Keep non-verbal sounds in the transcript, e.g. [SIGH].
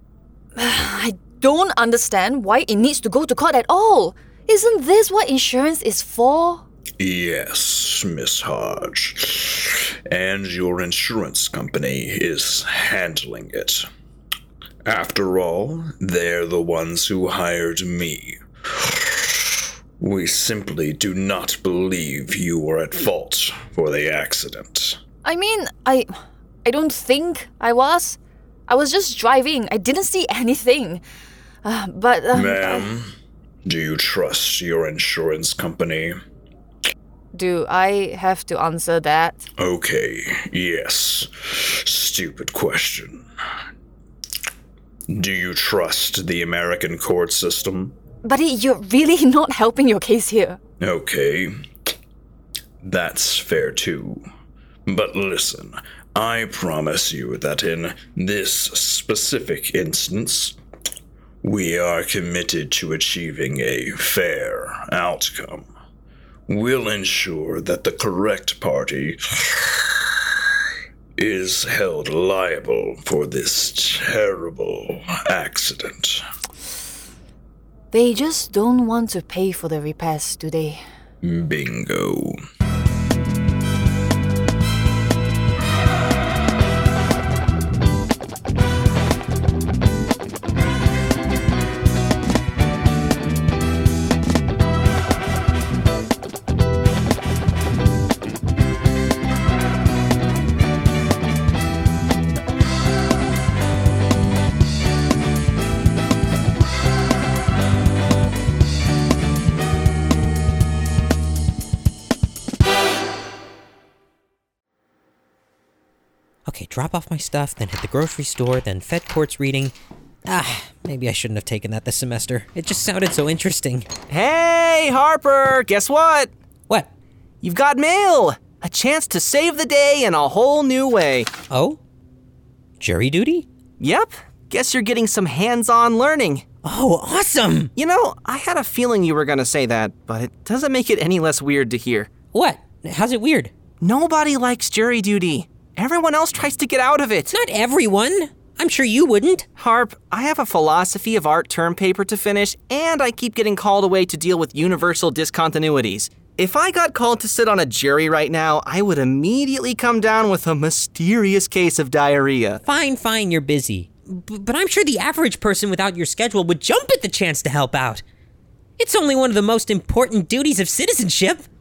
I don't understand why it needs to go to court at all. Isn't this what insurance is for? Yes, Miss Hodge. And your insurance company is handling it. After all, they're the ones who hired me. We simply do not believe you were at fault for the accident. I mean, I I don't think I was. I was just driving. I didn't see [LAUGHS] anything. Uh, but um, Ma'am, do you trust your insurance company? do I have to answer that? Okay, yes. Stupid question. Do you trust the American court system? Buddy, you're really [LAUGHS] not helping your case here. Okay. That's fair too. But listen, I promise you that in this specific instance, we are committed to achieving a fair outcome. We'll ensure that the correct party is held liable for this terrible accident. They just don't want to pay for the repairs, do they? Bingo. Okay, drop off my stuff, then hit the grocery store, then Fed Court's reading. Ah, maybe I shouldn't have taken that this semester. It just sounded so interesting. Hey, Harper, guess what? What? You've got mail! A chance to save the day in a whole new way. Oh? Jury duty? Yep, guess you're getting some hands on learning. Oh, awesome! You know, I had a feeling you were gonna say that, but it doesn't make it any less weird to hear. What? How's it weird? Nobody likes jury duty. Everyone else tries to get out of it. Not everyone! I'm sure you wouldn't. Harp, I have a philosophy of art term paper to finish, and I keep getting called away to deal with universal discontinuities. If I got called to sit on a jury right now, I would immediately come down with a mysterious case of diarrhea. Fine, fine, you're busy. B- but I'm sure the average person without your schedule would jump at the chance to help out. It's only one of the most important duties of citizenship.